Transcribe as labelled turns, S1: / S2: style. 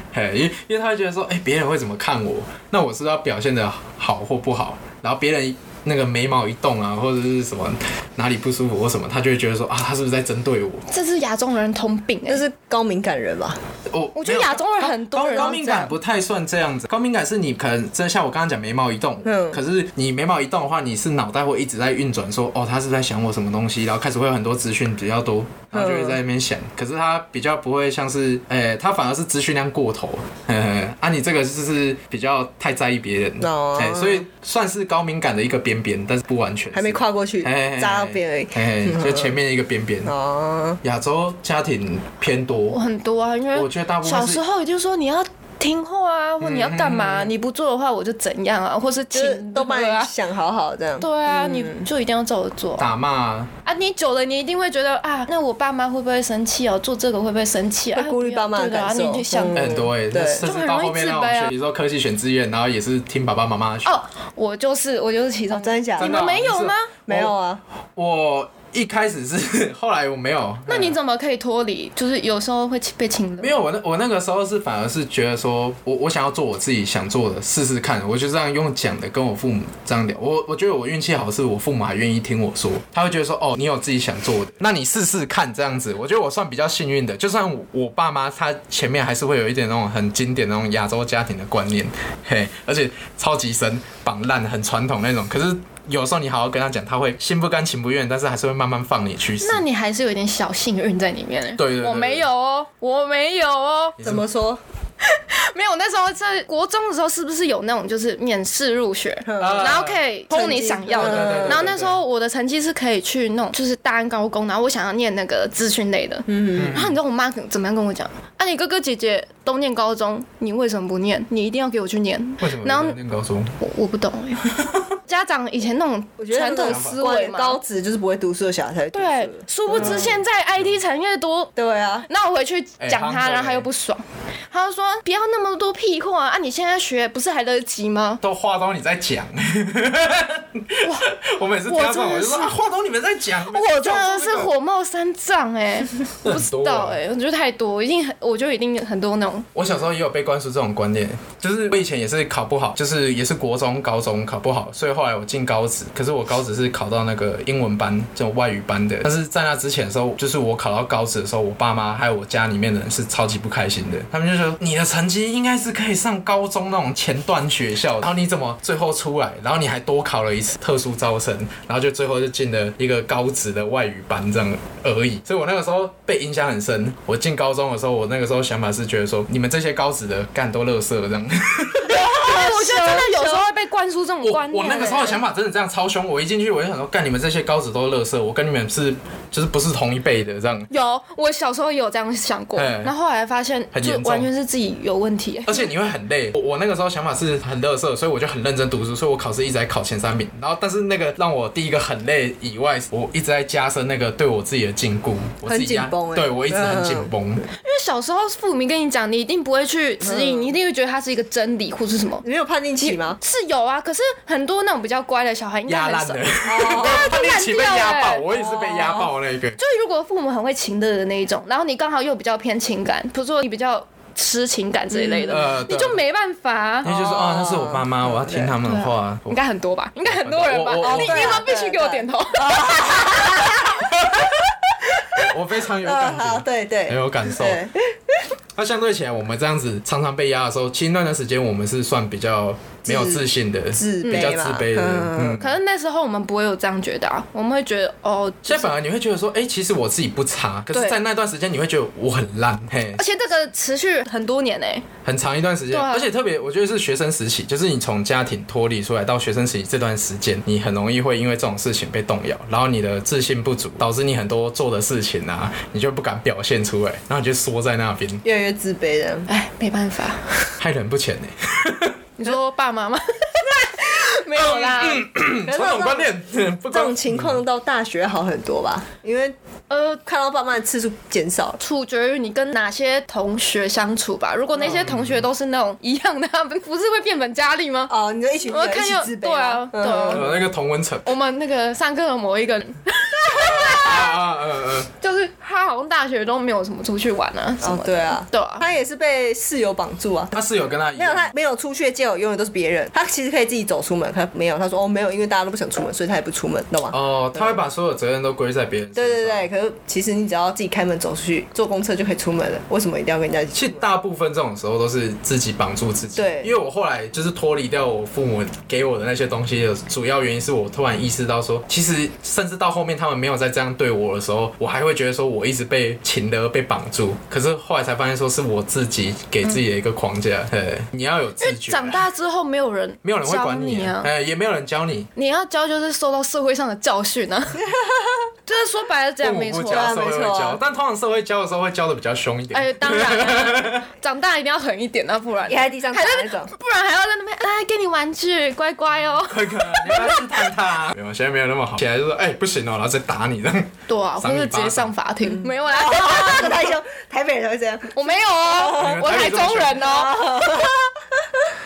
S1: 嘿，因为因为他会觉得说，哎、别人会怎么看我？那我是不是要表现的好或不好？然后别人那个眉毛一动啊，或者是什么哪里不舒服或什么，他就会觉得说啊，他是不是在针对我？
S2: 这是亚洲人通病、欸，
S3: 那是高敏感人吧？
S1: 我
S2: 我觉得亚洲人很多人
S1: 哦高
S2: 都
S1: 高敏
S2: 这样
S1: 感不太算这样子，高敏感是你可能真的像我刚刚讲眉毛一动，
S3: 嗯
S1: 可是你眉毛一动的话，你是脑袋会一直在运转，说哦他是在想我什么东西，然后开始会有很多资讯比较多，然后就会在那边想，可是他比较不会像是，哎、他反而是资讯量过头， 呵呵啊你这个就是比较太在意别人，哎、
S3: 哦
S1: 所以算是高敏感的一个边边，但是不完全是
S3: 还没跨过去
S1: 嘿嘿嘿，
S3: 扎到边而已。
S1: 嘿
S2: 嗯
S1: 嘿就前面一个边边，
S3: 哦，
S1: 亚洲家庭偏多
S2: 我，很多啊，因为
S1: 我觉得大部分
S2: 小
S1: 是
S2: 时候一定说你要听话啊，或你要
S1: 嗯
S2: 干嘛，你不做的话我就怎样啊，或是请
S3: 就是都帮
S2: 对
S3: 你
S2: 啊。
S3: 想好好这样。
S2: 对啊，你就一定要照着做
S1: 嗯打骂。
S2: 啊！你久了，你一定会觉得啊，那我爸妈会不会生气哦？做这个会不会生气啊？
S3: 会顾虑
S2: 哎不要
S3: 爸妈的
S2: 对啊
S3: 感受
S2: 你就想
S3: 嗯
S1: 很多哎、欸，
S3: 对
S1: 甚至到后面那种
S2: 就很容易自卑
S1: 学，
S2: 啊
S1: 比如说科技选志愿，然后也是听爸爸妈妈的选。
S2: 哦，我就是我就是其中
S3: 哦真的假的
S2: 你们
S1: 啊
S2: 没有吗？
S3: 没有啊，
S1: 我一开始是， 后来我没有。
S2: 那你
S1: 嗯
S2: 怎么可以脱离？就是有时候会被侵
S1: 没
S2: 略。
S1: 有，我那我那个时候是反而是觉得说，我我想要做我自己想做的，试试看。我就这样用讲的跟我父母这样聊。我我觉得我运气好，是我父母还愿意听我说，他会觉得说，哦，你有自己想做的，那你试试看这样子。我觉得我算比较幸运的，就算我我爸妈他前面还是会有一点那种很经典那种亚洲家庭的观念，嘿，而且超级深绑烂很传统那种，可是。有时候你好好跟他讲，他会心不甘情不愿，但是还是会慢慢放你去死。
S2: 那你还是有一点小幸运在里面呢。
S1: 对对对对
S2: 我没有哦，我没有哦。
S1: 你是
S3: 怎么说？
S2: 没有，那时候在国中的时候，是不是有那种就是免试入学，
S1: 啊
S2: 然后可以通哦你想要
S1: 嗯对对对对
S2: 的
S1: 对？
S2: 然后那时候我的成绩是可以去弄，就是大安高工，然后我想要念那个资讯类的。嗯，然后你知道我妈怎么样跟我讲？啊，你哥哥姐姐都念高中，你为什么不念？你一定要给我去念？
S1: 为什么？
S2: 然后
S1: 念高中，
S2: 我我 不懂欸，家长以前那种
S3: 我觉得
S2: 传统思维嘛，
S3: 高职就是不会读书的小孩才会读
S2: 对
S3: 书的，
S2: 殊不知现在
S1: 嗯
S2: IT 产业多。
S3: 对啊，
S2: 那我回去讲
S1: 哎
S2: 他，
S1: 夯
S2: 然后他又不爽，他就说不要那么多屁话啊！你现在学不是还来得及吗？
S1: 都话都你在讲。 我每次听
S2: 我
S1: 到这种，
S2: 真
S1: 我
S2: 的
S1: 就说
S2: 是
S1: 啊，话都你们在讲。
S2: 我真的是火冒三 丈哎、
S1: 不
S2: 知道哎、我觉得太多，一定很，我就一定很多那种
S1: 啊我小时候也有被灌输这种观念，就是我以前也是考不好，就是也是国中、高中考不好，所以后来我进高职，可是我高职是考到那个英文班这种外语班的，但是在那之前的时候，就是我考到高职的时候，我爸妈还有我家里面的人是超级不开心的，他们就说你的成绩应该是可以上高中那种前段学校，然后你怎么最后出来，然后你还多考了一次特殊招生，然后就最后就进了一个高职的外语班这样而已，所以我那个时候被影响很深。我进高中的时候，我那个时候想法是觉得说，你们这些高职的干都乐色这样。
S2: 我觉得真的有时候会被灌输这种
S1: 我
S2: 观念、
S1: 啊
S2: 啊欸
S1: 我那个时候的想法真的这样超凶，我一进去我就想说，干你们这些高职都乐色，我跟你们是就是不是同一辈的这样。
S2: 有，我小时候也有这样想过，
S1: 哎
S2: 然后后来发现
S1: 很
S2: 就
S1: 严重
S2: 完全是自己有问题、欸
S1: 而且你会很累。我我那个时候想法是很乐色，所以我就很认真读书，所以我考试一直在考前三名。然后，但是那个让我第一个很累以外，我一直在加深那个对我自己的禁锢，我自己压
S3: 很紧绷欸嗯
S1: 对我一直很紧绷。
S2: 因为小时候父母跟你讲，你一定不会去
S1: 嗯
S2: 质疑，你一定会觉得它是一个真理或是什么。
S3: 你没有判定期吗？
S2: 是有啊，可是很多那种比较乖的小孩应 该
S1: 压
S2: 很
S1: 烂
S2: 少
S1: 的。，
S3: 哦
S2: 对，
S1: 他
S2: 就
S1: 那
S2: 烂
S1: 期
S2: 掉
S1: 被压
S2: 了
S1: 爆，
S2: 欸。
S1: 我也是被压爆那个。
S2: 就是如果父母很会情乐的那一种，然后你刚好又比较偏情感，比如说你比较吃情感这一类的，
S1: 嗯呃
S2: 你
S1: 对
S2: 就没办法啊、
S1: 那就
S3: 哦
S1: 说啊，那是我爸妈，我要听他们的话。
S2: 应该很多
S1: 哦
S2: 吧，应该很多人吧？
S1: 我我我
S2: 你
S1: 对啊嗯
S2: 你们必须给我点头。
S1: 我非常有
S3: 嗯，
S1: 感
S3: 好，
S1: 觉。
S3: 对对，
S1: 很有感受
S3: 对
S1: 那相对起来，我们这样子常常被压的时候，其实那段时间我们是算比较没有自信的，
S3: 自
S1: 比较
S3: 卑
S1: 自
S3: 嘛
S1: 卑的。
S3: 嗯
S1: 嗯，
S2: 可是那时候我们不会有这样觉得啊，我们会觉得哦，
S1: 现在反而你会觉得说，哎、其实我自己不差，可是，
S2: 对
S1: 在那段时间你会觉得我很烂，嘿
S3: 呃
S2: 而，且这个持续很多年呢、欸
S1: 很长一段时间，
S2: 对啊
S1: 而且特别，我觉得是学生时期，就是你从家庭脱离出来到学生时期这段时间，你很容易会因为这种事情被动摇，然后你的自信不足，导致你很多做的事情啊，你就不敢表现出来，然后你就缩在那边，
S3: 越来越自卑了。
S2: 哎，没办法。
S1: 害人不浅呢、
S2: 你说 爸妈吗？没有啦，
S1: 嗯
S3: 可是
S1: 传统
S3: 这
S1: 观
S3: 种
S1: 念嗯不
S3: 这
S1: 光
S3: 种情况到大学好很多吧，因为
S1: 嗯
S2: 呃，
S3: 看到爸妈的次数减少了。
S2: 处决于你跟哪些同学相处吧。如果那
S1: 嗯
S2: 些同学都是那种一样的，他们不是会变本加厉吗？
S3: 哦，你就一群
S2: 我
S3: 人一
S2: 看
S3: 起
S2: 有
S3: 自卑
S2: 对啊
S3: 吗
S2: 对
S3: 嗯
S2: 啊
S1: 有呃那个同温层
S2: 我们那个上课的某一个人，
S1: 啊啊啊啊！
S2: 就是他好像大学都没有什么出去玩啊什么
S3: 哦
S2: 的。，
S3: 对啊，
S2: 对啊，
S3: 他也是被室友绑住啊。
S1: 他室友跟他一
S3: 没有，
S1: 样，
S3: 他没有出去的借口，永远都是别人。他其实可以自己走出门，他没有。他说哦，没有，因为大家都不想出门，所以他也不出门，懂吗？
S1: 哦，他会把所有责任都归在别人身上。
S3: 对对对，可是其实你只要自己开门走出去，坐公车就可以出门了，为什么一定要跟人家一起
S1: 其
S3: 出
S1: 实
S3: 门？
S1: 大部分这种时候都是自己绑住自己。
S3: 对
S1: 因为我后来就是脱离掉我父母给我的那些东西的主要原因，是我突然意识到说，其实甚至到后面他们没有再这样对我的时候，我还会觉得说我一直被擒的被绑住。可是后来才发现，说是我自己给自己的一个框架。对，你要有自觉啊。
S2: 嗯长大之后没有人
S1: 没有人会管
S2: 教你
S1: 啊
S2: 啊，
S1: 哎、也没有人教你。
S2: 你要教就是受到社会上的教训 啊。就是说白了这样
S1: 父母
S2: 没
S3: 哦
S1: 不
S2: 错
S1: 教，
S2: 啊。
S1: 社会会
S3: 没错
S1: 教
S3: 啊，
S1: 但通常社会教的时候会教的比较凶一点。
S2: 哎，当然啊，长大一定要狠一点啊，不然
S3: 也在地上打
S2: 还在
S3: 那种，
S2: 不然还要在那边来给你玩具，乖乖哦。
S1: 快看，你要试探他、 啊。没有，现在没有那么好。起来就说，哎、不行哦、然后再打你这样。
S2: 对啊，
S1: 赏
S2: 或
S1: 你
S2: 者直
S1: 巴
S2: 接
S1: 掌
S2: 上法
S3: 嗯
S2: 庭。没有啦，
S3: 这啊个太凶，台北人才会这样。
S2: 我没有哦，我台中人哦，